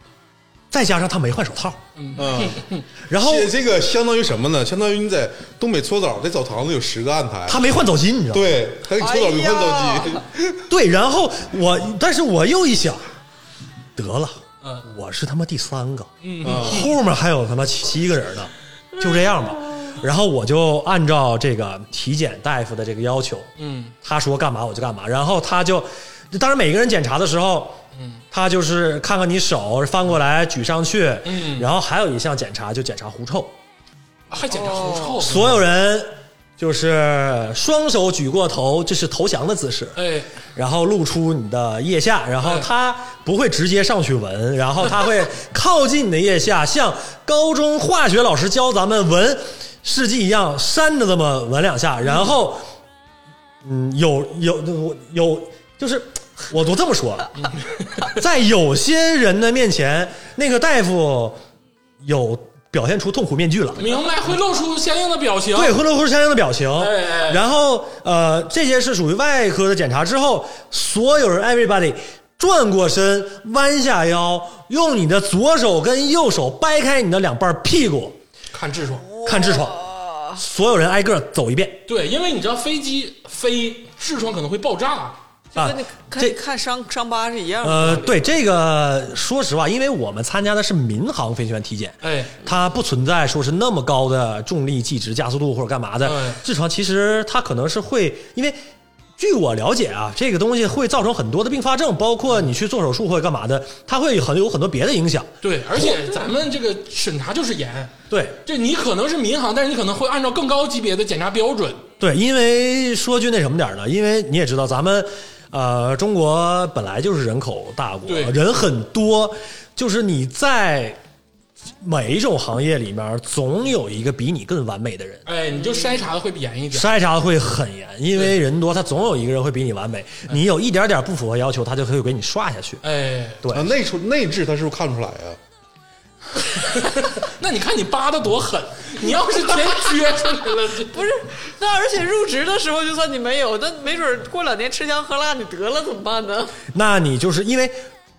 再加上他没换手套，嗯，然后这这个相当于什么呢？相当于你在东北搓澡，在澡堂子有十个案台，他没换澡巾，你知道吗？对，他给你搓澡没换哎澡巾，对，然后我，但是我又一想，得了，嗯我是他妈第三个，嗯，后面还有他妈七个人呢，就这样吧。然后我就按照这个体检大夫的这个要求，嗯，他说干嘛我就干嘛。然后他就，当然每个人检查的时候，嗯，他就是看看你手翻过来举上去，嗯然后还有一项检查就检查狐臭，啊还检查狐臭，所有人就是双手举过头，这是投降的姿势，哎，然后露出你的腋下，然后它不会直接上去闻，然后它会靠近你的腋下，像高中化学老师教咱们闻试剂一样扇着这么闻两下，然后，嗯，有有有有，就是我都这么说， 在有些人的面前，那个大夫有表现出痛苦面具了。明白会露出相应的表情，对，，会露出相应的表情。哎哎然后呃，这些是属于外科的检查之后，所有人 everybody 转过身，弯下腰，用你的左手跟右手掰开你的两半屁股，看痔疮。看痔疮。所有人挨个走一遍对，因为你知道飞机飞痔疮可能会爆炸，啊跟你。这看看伤伤疤是一样的。呃，对这个，说实话，因为我们参加的是民航飞行员体检，哎，它不存在说是那么高的重力、计值、加速度或者干嘛的哎。痔疮其实它可能是会，因为据我了解啊，这个东西会造成很多的并发症，包括你去做手术或者干嘛的，它会很有很多别的影响。对，而且咱们这个审查就是严，对这你可能是民航，但是你可能会按照更高级别的检查标准，对，因为说句那什么点儿呢，因为你也知道咱们呃中国本来就是人口大国，对人很多，就是你在。每一种行业里面，总有一个比你更完美的人。哎，你就筛查的会严一点。筛查会很严，因为人多，他总有一个人会比你完美。你有一点点不符合要求，他就可以给你刷下去。哎，啊，内出内痔他是不是看不出来啊？那你看你扒的多狠，你要是全撅出来了，这不是，那而且入职的时候，就算你没有，那没准儿过两年吃香喝辣你得了怎么办呢？那你就是因为